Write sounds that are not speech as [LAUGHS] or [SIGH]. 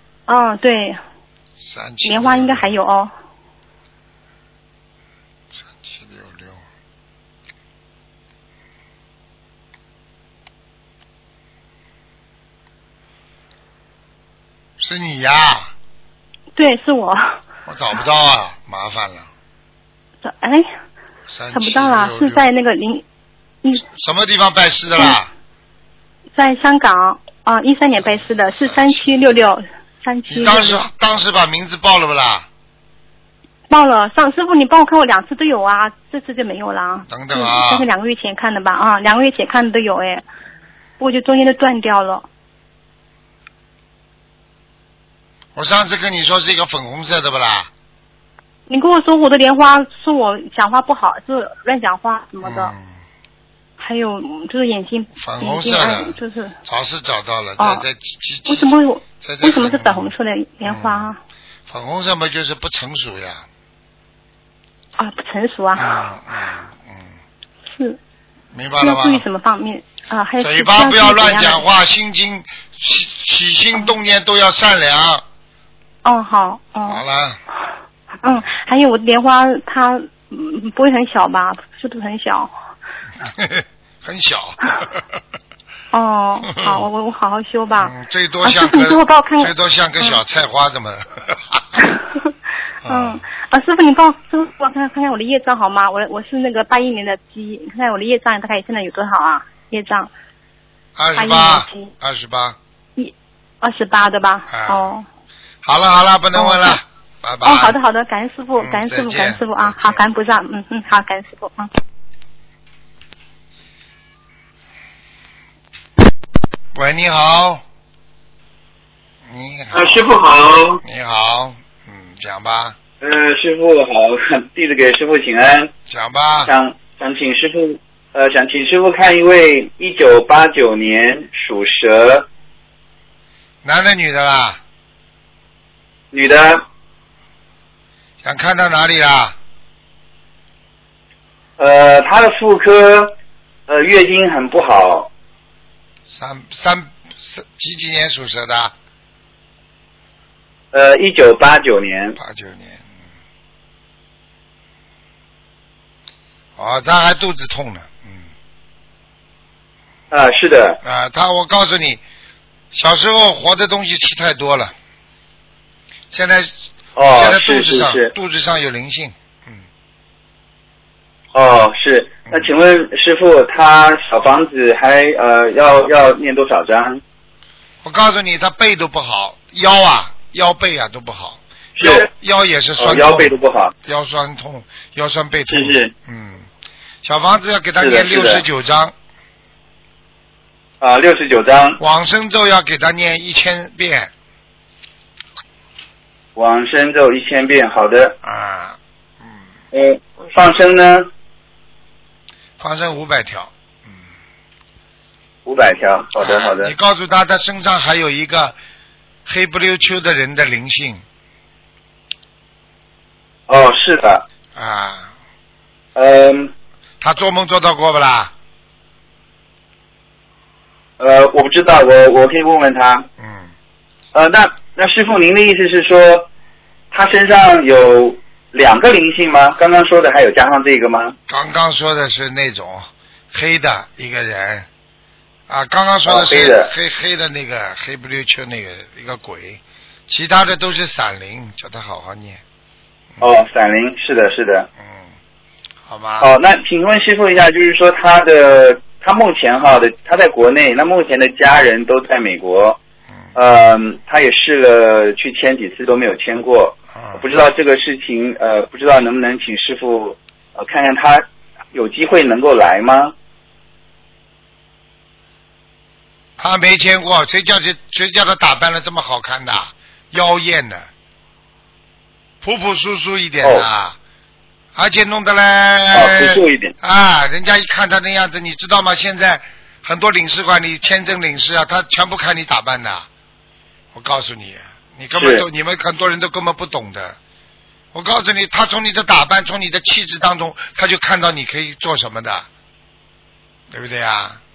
嗯，对，三七莲花应该还有哦。三七六六。是你呀、对，是我。我找不到啊，麻烦了。哎，三找不七到啊，六是六在那个零一，什么地方拜师的啦？在香港啊，一三年拜师的，是三七六六，三七你六当时六。当时把名字报了不啦？报了，上师傅你帮我看我两次都有啊，这次就没有啦。等等啊嗯这是两个月前看的吧？啊，两个月前看的都有哎，不过就中间就断掉了。我上次跟你说是一个粉红色的不啦？你跟我说我的莲花是我讲话不好，是乱讲话什么的，嗯，还有嗯就是眼睛粉红眼色睛的暗，就是早是找到了，在哦在几为什么我在在为什么是粉红色的莲花嗯啊？粉红色嘛，就是不成熟呀。啊，不成熟啊，嗯嗯嗯，是明白了要吗注？意什么方面啊？还有嘴巴不要乱讲话。话，心经起起心动念都要善良。哦，好，哦。好了， [LAUGHS] 嗯，还有我莲花它嗯不会很小吧？速度很小。很小。 [LAUGHS] 哦，好，我我我 [LAUGHS] 好好修吧。嗯，最多啊像师个、傅你最后帮我看看最 [LAUGHS] 多像个小菜花这么。嗯，啊，师傅，你帮我师傅帮我看看看看我的业障好吗？我我是那个八一年的鸡，你看看我的业障大概现在有多少啊？业障 [LAUGHS] 二十八八一年级，二十八。一二十八对吧？啊哦好了好了，不能问了，拜拜。哦，好的。好的，感恩师傅嗯，感恩师再傅，见感恩师傅啊，再见好，感恩菩萨，嗯嗯，好，感恩师傅，嗯。喂，你好。你好啊，，师傅好，你呃好，嗯，讲吧，呃，师傅好， [LAUGHS] 弟子给师傅请安，讲吧。想想请师傅，呃，想请师傅看一位一九八九年属蛇男的女的啦？女的，想看到哪里啦？呃，她的妇科，呃，月经很不好，三三三几几年属蛇的？呃，一九八九年，八九年。嗯哦，他还肚子痛呢，嗯。啊、是的，啊，他我告诉你，小时候活的东西吃太多了，现在、哦现在，肚是子是上是，肚子上有灵性，嗯，哦，是，那请问师傅，她小房子还呃要要念多少张？我告诉你，他背都不好，腰啊腰背啊都不好，是腰腰也是酸哦，痛，腰背都不好，腰酸痛，腰酸背痛，是是嗯，小房子要给他是的念六十是的九章，啊，六十九张。往生咒要给他念一千遍往生咒一千遍，好的。啊，嗯，呃，呃，放生呢？放生五百条。五百条，好的好的啊你。告诉他，他身上还有一个黑不溜秋的人的灵性哦，是的，啊，嗯他做梦做到过不啦？呃，我不知道，我我可以问问他。嗯，呃，那那师傅您的意思是说，他身上有两个灵性吗？刚刚说的还有加上这个吗？刚刚说的是那种黑的一个人，啊，刚刚说的是哦黑的黑黑的那个黑不溜秋那个一个鬼，其他的都是闪灵，叫他好好念，哦，散灵，是的是的。嗯，好吗？哦，那请问师傅一下，就是说他的他目前哈的他在国内，那目前的家人都在美国，嗯，嗯，他也试了去签几次都没有签过，啊不知道这个事情呃，不知道能不能请师傅呃看看他有机会能够来吗？他没见过，谁叫这谁叫他打扮的这么好看的，妖艳的，朴朴素素一点的，而且弄得嘞，哦，朴素一点。啊，人家一看他那样子，你知道吗？现在很多领事馆里签证领事啊，他全部看你打扮的。我告诉你，你根本是都你们很多人都根本不懂的。我告诉你，他从你的打扮，从你的气质当中，他就看到你可以做什么的，对不对啊？